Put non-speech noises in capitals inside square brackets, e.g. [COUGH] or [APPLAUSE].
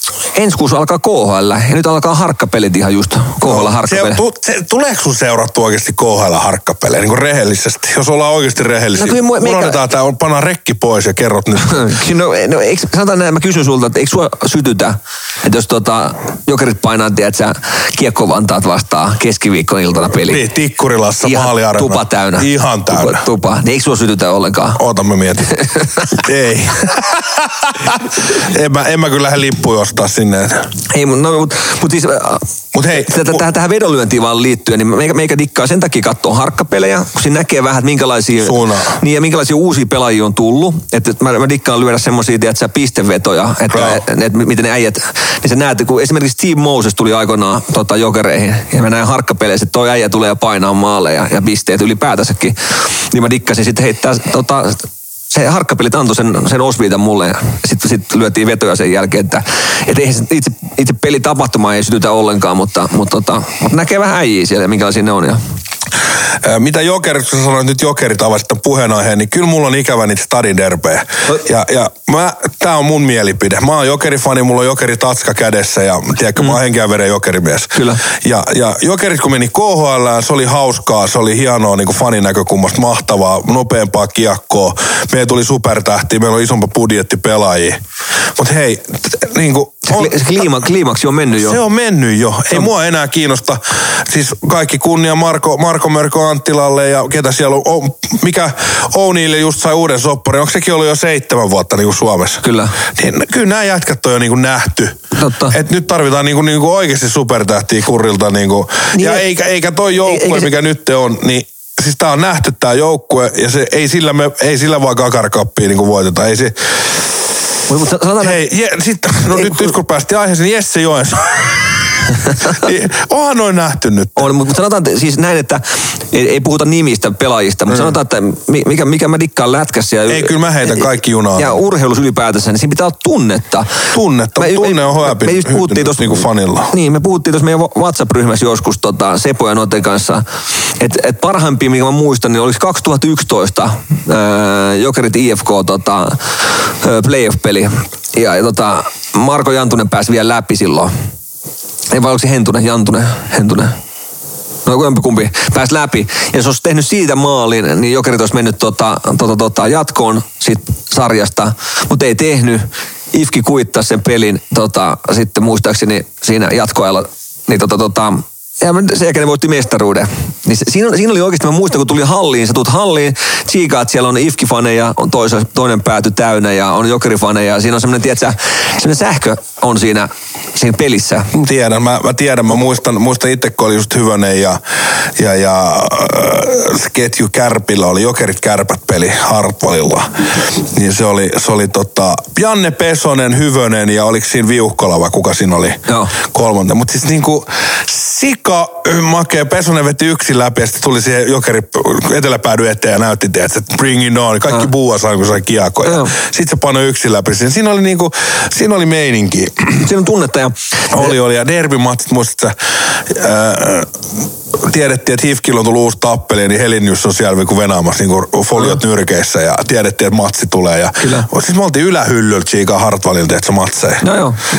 ensi kuussa alkaa KHL ja nyt alkaa harkkapelit ihan just. KHL No, se, harkkapelit. tu, se, tuleeko sun seurattu oikeasti KHL harkkapelejä, niin kuin rehellisesti? Jos ollaan oikeasti rehellisiä, No no, kyllä mua- meikä- unohdetaan tämä, on- pannaan rekki pois ja kerrot [LAUGHS] nyt. No, no eikö, sanotaan näin, mä kysyn sulta, että eikö sua sytytä, että jos tota, jokerit painaa, tiedätkö, kiekkovantaat vastaan keskiviikkoiltana peli. niin, Tikkurilassa Ihan maaliareena. tupa täynnä. Ihan täynnä. Tupa, tupa. Niin eikö sua sytytä ollenkaan? Oota mä [LAUGHS] mietin. Ei. [LAUGHS] en, mä, en mä kyllä lähde lippuja ostaa sinne. Ei, mutta no, mut, mut siis, äh, Mut hei, Tätä, mu- tähän, tähän vedonlyöntiin vaan liittyen, niin meikä, meikä dikkaa sen takia katsoa harkkapelejä, kun siinä näkee vähän, että minkälaisia, Suunaa. niin, ja minkälaisia uusia pelaajia on tullut. Että mä, mä dikkaan lyödä semmoisia, että pistevetoja, että, Joo. että, että miten ne äijät, niin sä näet, kun esimerkiksi Steve Moses tuli aikoinaan tota, jokereihin, ja mä näin harkkapeleissä, että toi äijä tulee ja painaa maaleja ja pisteet ylipäätänsäkin, niin mä dikkasin sitten heittää tota, se harkkapelit antoi sen, sen osviitan mulle ja sitten sit lyötiin vetoja sen jälkeen, että et eihän se itse, itse pelitapahtuma ei sytytä ollenkaan, mutta, mutta, tota, mutta näkee vähän äijiä siellä, minkälaisia ne on. Ja, Ö, Mitä jokerit, kun sä sanoit nyt jokerit avasit tämän puheenaiheen, niin kyllä mulla on ikävä niitä stadiderpejä. No- Ja, ja mä, tää on mun mielipide. Mä oon jokerifani, mulla on jokeri tatska kädessä ja tiedätkö, mm. mä oon henkeä veren jokerimies. Kyllä. Ja, ja jokerit kun meni KHL, se oli hauskaa, se oli hienoa niin kuin fanin näkökulmasta, mahtavaa, nopeampaa kiekkoa. Meillä tuli supertähti, meillä on isompi budjetti pelaajia. Mutta hei, t- niin kuin, se, on, se kliima, kliimaksi on mennyt jo. se on mennyt jo. Ei mua enää kiinnosta. Siis kaikki kunnia Marko, Marko Mörkö Anttilalle ja ketä siellä on. on mikä Ouniille just sai uuden sopparin. Onko sekin ollut jo seitsemän vuotta niin kuin Suomessa? Kyllä. Niin, kyllä nämä jätkät on jo niin kuin nähty. Totta. Et nyt tarvitaan niin kuin, niin kuin oikeasti supertähtiä kurilta. Niin kuin. Niin Niin ja ja- eikä, eikä toi joukkue, eikä se- mikä nyt on, niin Siis tää on nähty tää joukkue ja se, ei, sillä me, ei sillä vaan kakarkappia niin voiteta. Ei se, Mut, mut, sanotaan, Hei, je, sit, no Ei, nyt, kun- nyt kun päästiin aiheeseen, niin Jesse Joensuu. [LAUGHS] Niin, Onhan noin nähty nyt. On, mutta sanotaan että siis näin, että ei, ei puhuta nimistä pelaajista, mutta mm. sanotaan, että mi- mikä, mikä mä dikkaan lätkässä. Ja, e- Ei, kyllä mä heitän kaikki junaan. Ja urheilussa ylipäätänsä, niin siinä pitää olla tunnetta. Tunnetta, Me- tunne me- on me- hääpi- Me just puhuttiin hyötynyt tuossa, niinku fanilla. Niin, me puhuttiin tuossa meidän wa- WhatsApp-ryhmässä joskus tota, Sepo ja Noten kanssa, että et parhaimpia, mikä mä muistan, niin olisi 2011 öö, Jokerit IFK tota, öö, playoff-peli. Ja, ja tota, Marko Jantunen pääsi vielä läpi silloin. Ei vai oliko se Hentunen, Jantunen, Hentunen. No jompikumpi pääsi läpi. Ja se olisi tehnyt siitä maalin, niin Jokerit olisi mennyt tota, tota, tota, jatkoon sit sarjasta, mutta ei tehnyt. Ifki kuittaa sen pelin tota, sitten muistaakseni siinä jatkoajalla. Niin tota, tota, ja mä- sen jälkeen ne voitti mestaruuden. Niin se, siinä, siinä, oli oikeasti, mä muistan, kun tuli halliin, sä tuut halliin, tsiikaat, siellä on Ifki-faneja, on toisa, toinen pääty täynnä ja on Jokeri-faneja. Siinä on semmoinen, tiedätkö, semmoinen sähkö on siinä, siinä pelissä. Tiedän, mä, mä tiedän, mä muistan, muistan itse, kun oli just Hyvönen ja, ja, ja äh, se ketju Kärpillä oli Jokerit Kärpät peli Hartwallilla. Niin se oli, se oli tota, Janne Pesonen, Hyvönen ja oliko siinä Viuhkola vai kuka siinä oli? Joo. Kolmanta. Mutta siis niinku sika äh, makea. Pesonen veti yksin läpi ja sitten tuli siihen Jokeri eteläpäädy eteen ja näytti, tiedätkö, että bring it on. Kaikki Joo. buua sai, kun sai kiekoja. Joo. Sitten se panoi yksin läpi. sen. Siinä oli, niinku, siinä oli meininki. Siinä on tunnetta ja Oli, oli. Ja derbymatsit muistatko, ää, äh, tiedettiin, että Hifkillä on tullut uusi tappeli, niin Helinius on siellä niinku venaamassa niinku foliot nyrkeissä ja tiedettiin, että matsi tulee. Ja Kyllä. Siis me oltiin ylähyllyllä Chiika Hartwallilta, että se matseja. No joo.